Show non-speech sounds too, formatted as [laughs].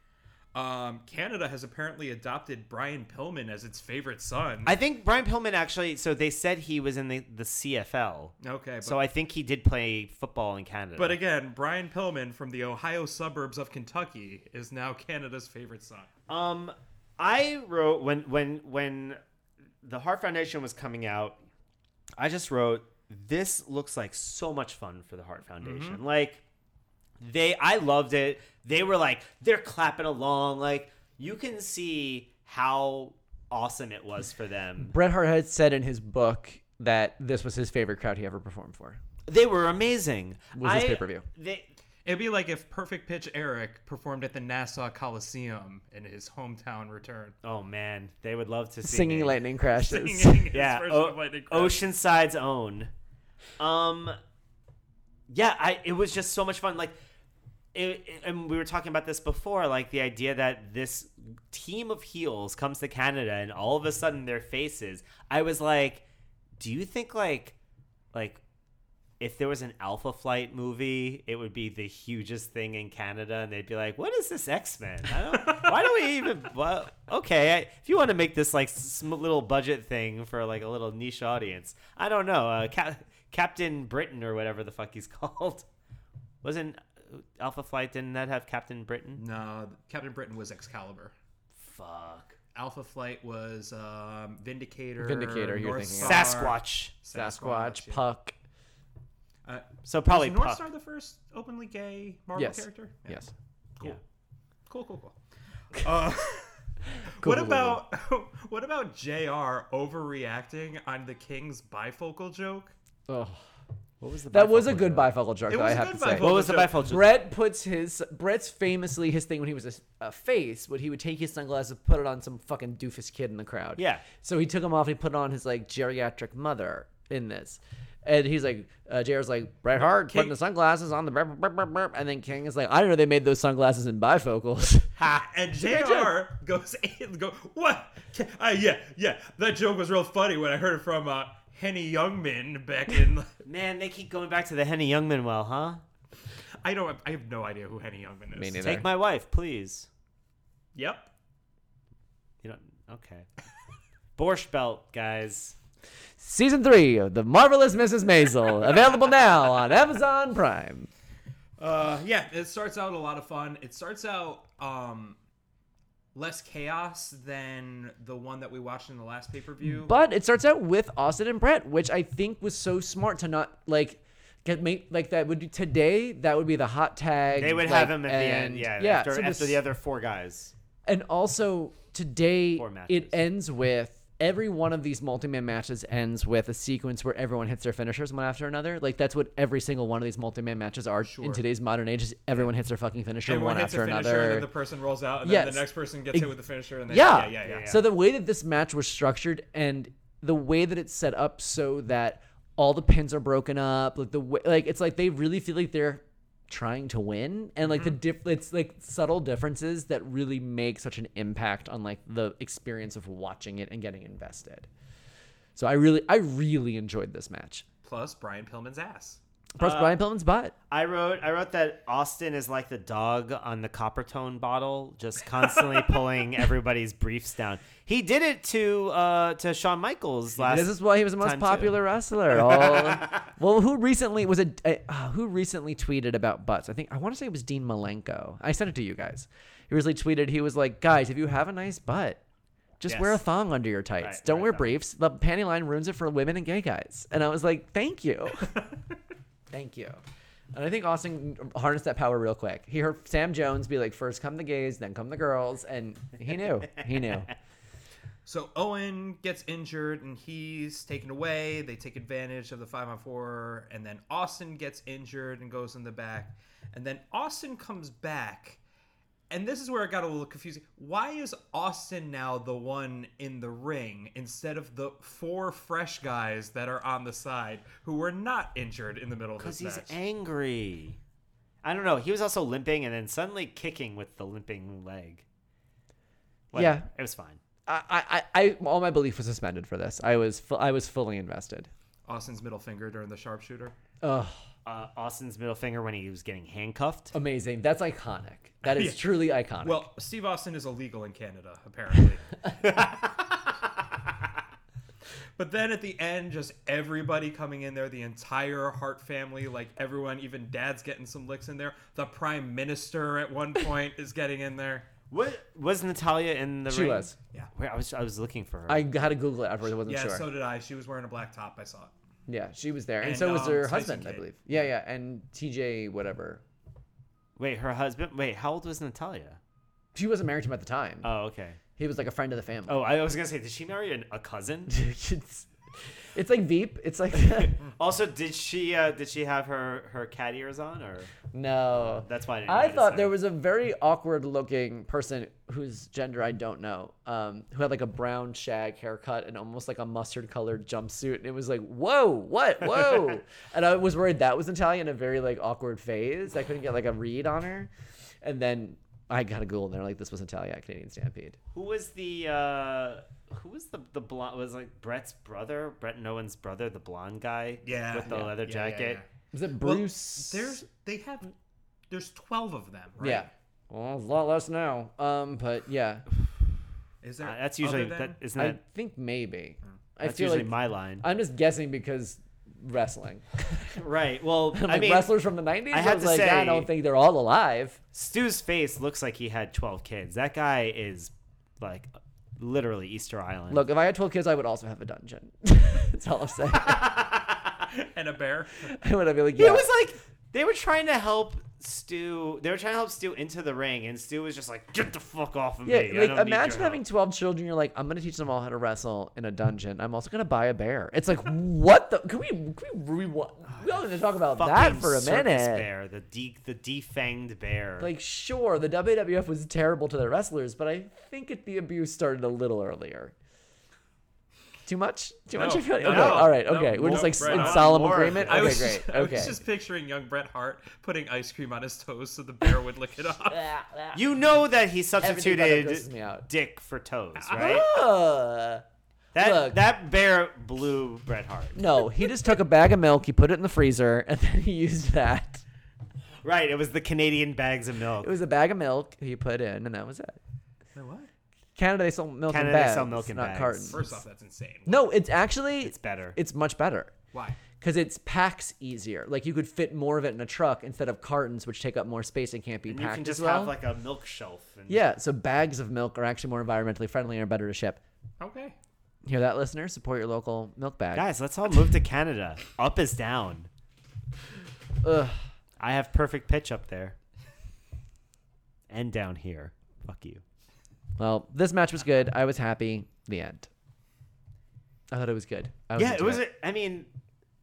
Um, Canada has apparently adopted Brian Pillman as its favorite son. I think Brian Pillman actually. So they said he was in the, the CFL. okay, but, So I think he did play football in Canada. but again, Brian Pillman from the Ohio suburbs of Kentucky is now Canada's favorite son. Um, I wrote when when when the Heart Foundation was coming out. I just wrote this looks like so much fun for the Heart Mm-hmm. Foundation. Like they, I loved it. They were like they're clapping along. Like you can see how awesome it was for them. Bret Hart had said in his book that this was his favorite crowd he ever performed for. They were amazing. Was this I- pay-per-view? They. It'd be like if Perfect Pitch Eric performed at the Nassau Coliseum in his hometown [laughs] return. Oh man, they would love to see Singing me. lightning crashes. [laughs] Singing [laughs] his yeah, Oh, version O- of Lightning Crash. Oceanside's own. Um, yeah, I it was just so much fun. Like, it, it- and we were talking about this before. Like the idea that this team of heels comes to Canada and all of a sudden their faces. I was like, do you think like, like. If there was an Alpha Flight movie, it would be the hugest thing in Canada, and they'd be like, "What is this X Men? Why do we even? Well, okay, I, if you want to make this like sm- little budget thing for like a little niche audience, I don't know. Uh, Cap- Captain Britain or whatever the fuck he's [laughs] called wasn't uh, Alpha Flight? Didn't that have Captain Britain? No, Captain Britain was Excalibur. Fuck, Alpha Flight was um, Vindicator. Vindicator, you're North thinking of. Star. Sasquatch. Sasquatch, yeah. Puck. Uh, So probably was North Puck. Star the first openly gay Marvel Yes. character? Yeah. Yes. Yeah. Cool, cool, [laughs] cool. Uh, what about [laughs] what about Jr. overreacting on the King's bifocal joke? Oh. What was the That was bifocal a good joke? bifocal joke, It though, was I a have good to say. bifocal What was the joke. bifocal joke? Brett puts his Brett's famously his thing when he was a, a face when he would take his sunglasses, put it on some fucking doofus kid in the crowd. Yeah. So he took them off. He put on his like geriatric mother in this, and he's like, uh, Jared's like Bret Hart putting the sunglasses on the, burp, burp, burp, burp," and then King is like, I didn't know they made those sunglasses in bifocals. [laughs] Ha! And Jr. goes go what? Ca- Uh, yeah, yeah. That joke was real funny when I heard it from uh, Henny Youngman back [laughs] in. Man, they keep going back to the Henny Youngman well, huh? I don't. I have no idea who Henny Youngman is. Me neither. Take my wife, please. Yep. You don't. Okay. [laughs] Borscht Belt, guys. Season three of the marvelous Mrs. Maisel available now on Amazon Prime. Uh, yeah, it starts out a lot of fun. It starts out um, less chaos than the one that we watched in the last pay per view. But it starts out with Austin and Brett, which I think was so smart to not like get make like that would today that would be the hot tag. They would like, have him at the end, and- yeah. yeah. after so after this- the other four guys. and also today Four matches. it ends with every one of these multi-man matches ends with a sequence where everyone hits their finishers one after another. Like that's what every single one of these multi-man matches are in today's modern age. Is everyone hits their fucking finisher Everyone one hits after a finisher, another. and then the person rolls out, and then Yes. the next person gets hit with the finisher, and then yeah. yeah, yeah. yeah. So the way that this match was structured and the way that it's set up so that all the pins are broken up, like the way, like it's like they really feel like they're trying to win and like the diff it's like subtle differences that really make such an impact on like the experience of watching it and getting invested. So I really I really enjoyed this match. Plus Brian Pillman's ass. Plus Brian Pillman's butt. I wrote I wrote that Austin is like the dog on the Coppertone bottle, just [laughs] constantly pulling everybody's briefs down. He did it to uh to Shawn Michaels last. This is why he was the most time, too. popular [laughs] wrestler. All, well, who recently was a uh, who recently tweeted about butts? I think I want to say it was Dean Malenko. I sent it to you guys. He recently tweeted. He was like, "Guys, if you have a nice butt, Just wear a Yes. thong under your tights. Right, Don't right, wear right. briefs. The panty line ruins it for women and gay guys. And I was like, [laughs] thank you. thank you. And I think Austin harnessed that power real quick. He heard Sam Jones be like, first come the gays, then come the girls. And he knew. He knew. So Owen gets injured and he's taken away. They take advantage of the five on four, and then Austin gets injured and goes in the back, and then Austin comes back. And this is where it got a little confusing. Why is Austin now the one in the ring instead of the four fresh guys that are on the side who were not injured in the middle of Because this he's match? angry. I don't know. He was also limping and then suddenly kicking with the limping leg. Whatever. Yeah. It was fine. I, I, I, all my belief was suspended for this. I was, fu- I was fully invested. Austin's middle finger during the sharpshooter. Ugh. Uh, Austin's middle finger when he was getting handcuffed. Amazing. That's iconic. That is [laughs] truly iconic. Well, Steve Austin is illegal in Canada, apparently. [laughs] but then at the end, just everybody coming in there, the entire Hart family, like everyone, even dad's getting some licks in there. The prime minister at [laughs] one point is getting in there. What was Natalia in the She ring? was. Yeah. Where I was I was looking for her. I had to Google it afterwards. I wasn't Yeah, sure. so did I. She was wearing a black top. I saw it. yeah, she was there, and, And, so was um, her Tyson husband, I Kidd. believe. Yeah, yeah, and TJ whatever. Wait, her husband. Wait, how old was Natalia? She wasn't married to him at the time. Uh, Oh, okay. he was like a friend of the family. Oh, I was gonna say, did she marry an, a cousin? [laughs] it's, it's like Veep. [laughs] It's like [laughs] also, did she uh, did she have her her cat ears on or? no. That's why I didn't I notice thought her. there was a very awkward looking person whose gender I don't know, um, who had like a brown shag haircut and almost like a mustard colored jumpsuit, and it was like, whoa, what, [laughs] whoa, and I was worried that was Natalia in a very like awkward phase. I couldn't get like a read on her, and then I got a Google and they're like, this was Natalia at Canadian Stampede. Who was the uh who was the the blonde was like Brett's brother, Brett and Owen's brother, the blonde guy Yeah, with the yeah, leather yeah, yeah, jacket. yeah. Was it Well, Bruce? there's they have there's twelve of them, right? yeah. Well, it's a lot less now. Um, but [laughs] yeah, Is there Uh, that's usually other than- that isn't I that think maybe. I that's feel usually like my line. I'm just guessing because wrestling. [laughs] right. Well, I like mean, wrestlers from the 90s. I I, had was to like, I say- don't think they're all alive. Stu's face looks like he had 12 kids. That guy is like literally Easter Island. Look, if I had 12 kids, I would also have a dungeon. [laughs] That's all [laughs] I'm saying. [laughs] and a bear. I would be like, It yeah. was like they were trying to help Stu. They were trying to help Stu into the ring, and Stu was just like, "Get the fuck off of yeah, me!" I like don't need your imagine having help." 12 children. You're like, I'm going to teach them all how to wrestle in a dungeon. I'm also going to buy a bear. It's like, what the? Can we, can we rewind? Ah, We don't need to talk about that Fucking for a circus minute. Bear, the de- the defanged bear. Like, sure, the WWF was terrible to their wrestlers, but I think it, the abuse started a little earlier. Too much? Too much? No, I feel like- no, okay, all right, no, okay. We're just no, like s- Brett, in I want solemn more. agreement. I Okay, was great. just, I was Okay. just picturing young Bret Hart putting ice cream on his toes so the bear would lick it [laughs] off. You know that he Everything about that substituted grosses me out. Ah, dick for toes, right? Uh, that look. that bear blew Bret Hart. no, he just took a bag of milk, he put it in the freezer, and then he used that. Right, it was the Canadian bags of milk. It was a bag of milk he put in, and that was it. What? Canada, they sell milk in Canada, bags, they sell milk in not bags. cartons. First off, that's insane. No, it's actually It's better. It's much better. Why? because it's packs easier. Like you could fit more of it in a truck instead of cartons, which take up more space and can't be and you packed can as just well. have like a milk shelf. And yeah, so bags of milk are actually more environmentally friendly and are better to ship. Okay. Hear that, listeners? Support your local milk bag. Guys, let's all move to Canada. Up is down. Ugh. I have perfect pitch up there. And down here. Fuck you. Well, this match was good. I was happy. The end. I thought it was good. I Yeah, it into was. A, I mean,